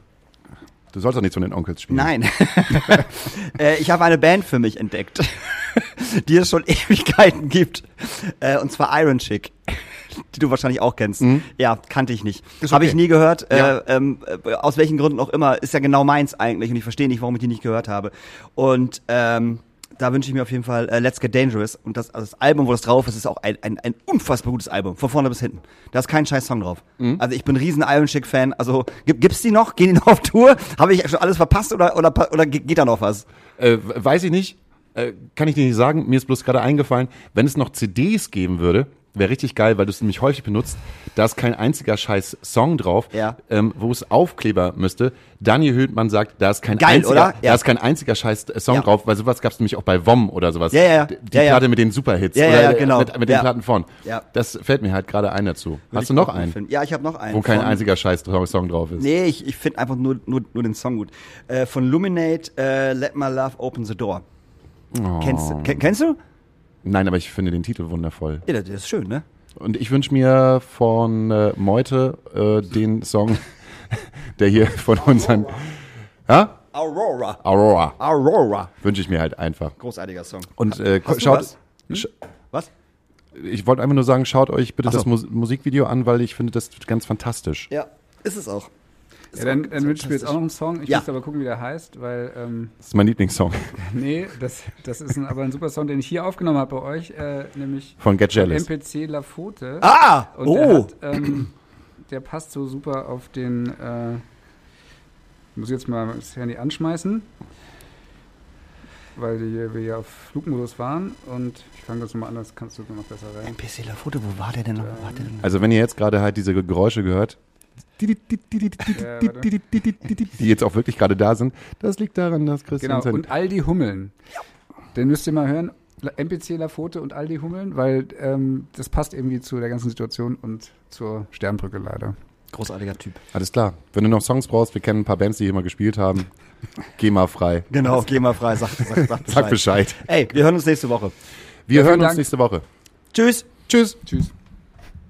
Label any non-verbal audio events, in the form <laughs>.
Du sollst doch nicht von den Onkels spielen. nein. <laughs> äh, ich habe eine Band für mich entdeckt, <laughs> die es schon <laughs> Ewigkeiten gibt. Äh, und zwar Iron Chick. Die du wahrscheinlich auch kennst. Ja, kannte ich nicht. Ist Habe okay. ich nie gehört. Ja. Äh, ähm, äh, aus welchen Gründen auch immer. Ist ja genau meins eigentlich. Und ich verstehe nicht, warum ich die nicht gehört habe. Und ähm, da wünsche ich mir auf jeden Fall äh, Let's Get Dangerous. Und das, also das Album, wo das drauf ist, ist auch ein, ein, ein unfassbar gutes Album. Von vorne bis hinten. Da ist kein scheiß Song drauf. Also ich bin ein riesen Iron Chick Fan. Also gibt, gibt's die noch? Gehen die noch auf Tour? Habe ich schon alles verpasst oder, oder, oder ge- geht da noch was? Äh, weiß ich nicht. Äh, kann ich dir nicht sagen. Mir ist bloß gerade eingefallen, wenn es noch CDs geben würde, wäre richtig geil, weil du es nämlich häufig benutzt. Da ist kein einziger scheiß Song drauf, Ja. ähm, wo es Aufkleber müsste. Daniel Hüttmann sagt, da ist kein Geil, einziger, oder? Ja. da ist kein einziger scheiß äh, Song Ja. drauf, weil sowas gab es nämlich auch bei WOM oder sowas. Ja, ja. Die. Platte mit den Superhits. Ja, ja, genau. Mit, mit den. Platten von. Ja. Das fällt mir halt gerade ein dazu. Würde Hast du noch einen, finden. Ja, ich habe noch einen. wo kein einziger scheiß Song drauf ist? Nee, ich, ich finde einfach nur, nur, nur den Song gut. Äh, von Luminate, äh, Let My Love Open the Door. Oh. Kennst, kennst du? Nein, aber ich finde den Titel wundervoll. Ja, das ist schön, ne? Und ich wünsche mir von äh, Meute äh, den Song, <laughs> der hier von unseren ja? Aurora. Aurora Aurora. wünsche ich mir halt einfach. Großartiger Song. Und äh, schaut, was? Hm? sch Was? ich wollte einfach nur sagen, schaut euch bitte so. das Mus Musikvideo an, weil ich finde das ganz fantastisch. Ja, ist es auch. Ja, dann, dann wünschen wir jetzt auch noch einen Song. Ich Ja. muss aber gucken, wie der heißt, weil, ähm, Das ist mein Lieblingssong <laughs> nee, das, das ist ein, aber ein super Song, den ich hier aufgenommen habe bei euch, äh, nämlich von Get Jealous. MPC Lafote. Ah! Und der, oh! hat, ähm, der passt so super auf den, äh, muss ich jetzt mal das Handy anschmeißen, weil die, wir ja auf Flugmodus waren und ich fange das nochmal an, das kannst du noch besser rein. NPC Lafote, wo war der denn noch? Wo war der denn? Also wenn ihr jetzt gerade halt diese Geräusche gehört, die, jetzt auch wirklich gerade da sind, das liegt daran, dass Christian Genau, und all die Hummeln. Den müsst ihr mal hören. La- MPC Lafote und all die Hummeln, weil ähm, das passt irgendwie zu der ganzen Situation und zur Sternbrücke leider. Großartiger Typ. Alles klar. Wenn du noch Songs brauchst, wir kennen ein paar Bands, die hier mal gespielt haben. Geh mal frei. Genau, geh mal frei, sag, sag, sag <laughs> Bescheid. Sag Bescheid. Ey, wir hören uns nächste Woche. Wir Ja, hören uns Dank. nächste Woche. Tschüss. Tschüss. Tschüss.